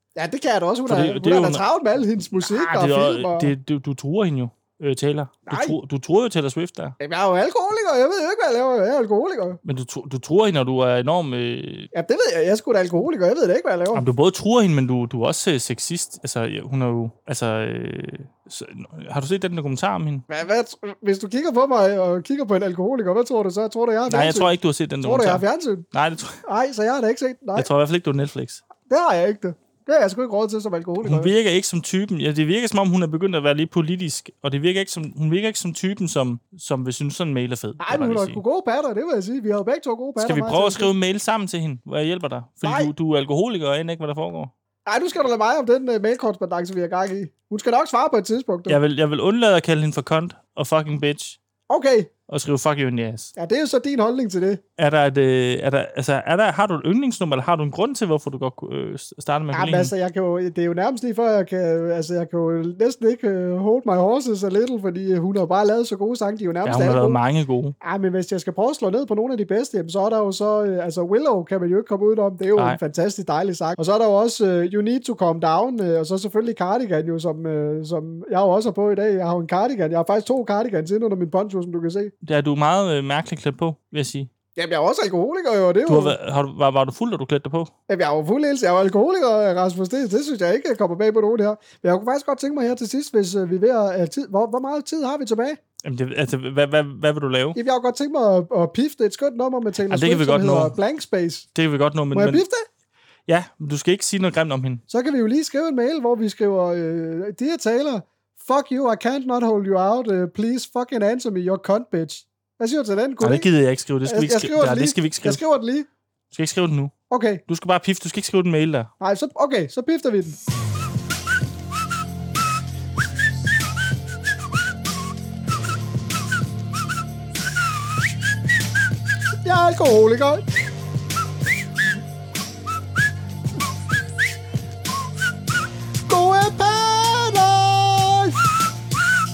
Ja, det kan jeg da også, hun Fordi har, det hun er har jo da noget- travlt med al hendes musik Ah, og det er, film. Og... det, du, du truer hende jo, øh, Taylor. Du, Nej. tru, du truer jo Taylor Swift der. Jamen, jeg er jo alkoholiker, jeg ved jo ikke, hvad jeg laver, jeg er alkoholiker. Men du, tru- du truer hende, og du er enorm... Øh, Ja, det ved jeg, jeg er sgu da alkoholiker, jeg ved da ikke, hvad jeg laver. jamen, du både truer hende, men du, du er også øh, sexist. Altså, ja, hun er jo... Altså, øh, så, har du set den dokumentar om hende? Hvad, hvad, tr- hvis du kigger på mig og kigger på en alkoholiker, hvad tror du så? Tror du, jeg har Nej, jeg fjernsyn? tror ikke, du har set den Tror du, jeg har dokumentar. fjernsyn? Nej, det tror, Nej, så jeg har da ikke set. Nej, jeg tror i hvert fald ikke, du er Netflix. det har jeg ikke det. Det har jeg sgu ikke råd til som alkoholiker. Hun virker ikke som typen. Ja, det virker som om, hun er begyndt at være lidt politisk, og det virker ikke som, hun virker ikke som typen, som, som vil synes, sådan en mail er fed. Nej, kan men man hun vel har sige. sgu gode patter, det vil jeg sige. Vi har jo begge to gode patter. Skal vi mig og prøve at Sasha. skrive en mail sammen til hende, hvor jeg hjælper dig? Nej. Fordi du, du er alkoholiker og aner ikke, hvad der foregår. Nej, nu skal du lade mig om den uh, mailkorrespondance, vi har gang i. Hun skal nok svare på et tidspunkt. du. Jeg vil, jeg vil undlade at kalde hende for cunt og fucking bitch Okay, og skrive fuck you in the ass. ja, det er jo så din holdning til det. Er der et, øh, er der, altså, er der, har du et yndlingsnummer, eller har du en grund til, hvorfor du godt kunne, øh, starte med at kunne Jamen lide altså, hende? jeg kan jo, det er jo nærmest lige før, jeg kan, altså, jeg kan jo næsten ikke uh, hold my horses a little, fordi øh, hun har jo bare lavet så gode sange, de er jo Ja, nærmest hun har alle lavet gode. mange gode. Ja, men hvis jeg skal prøve at slå ned på nogle af de bedste, jamen, så er der jo så, øh, altså Willow kan man jo ikke komme udenom, det er jo Nej. en fantastisk dejlig sang. Og så er der jo også øh, You Need to Calm Down, øh, og så selvfølgelig Cardigan jo, som, øh, som jeg jo også har på i dag. Jeg har jo en cardigan, jeg har faktisk to cardigans ind under min poncho, som du kan se. Ja, du er meget øh, mærkeligt klædt på, vil jeg sige. Jamen jeg er også alkoholiker jo, og det er Du jo, har, været- har, du- var, var du fuld, da du klædte dig på? jamen, jeg er jo fuld helse, jeg er jo alkoholiker, Rasmus, det, det synes jeg ikke, jeg kommer bag på nogen her. Men jeg kunne faktisk godt tænke mig her til sidst, hvis øh, vi er ved at, øh, tid, hvor, hvor meget tid har vi tilbage? Jamen, det, altså, hvad, hvad, hvad vil du lave? Jamen jeg har jo godt tænkt mig at, at pifte et skønt nummer med Taylor Ej, det kan Swift, vi som godt nå. hedder Blank Space. Det kan vi godt nå, Må men, jeg men pifte det? ja, men du skal ikke sige noget grimt om hende. så kan vi jo lige skrive en mail, hvor vi skriver, øh, de her taler, fuck you, I can't not hold you out, uh, please fucking answer me, your cunt bitch. Hvad siger du til den? Nej, det ikke? gider jeg ikke skrive. Det skal, vi Jeg- ikke jeg skrive. skriver Nej, det det lige. skal vi ikke skrive. Jeg skriver den lige. Du skal ikke skrive den nu. Okay, Du skal bare pifte. Du skal ikke skrive den mail der. Nej, så, okay, så pifter vi den. Jeg er alkoholiker. Gode patter!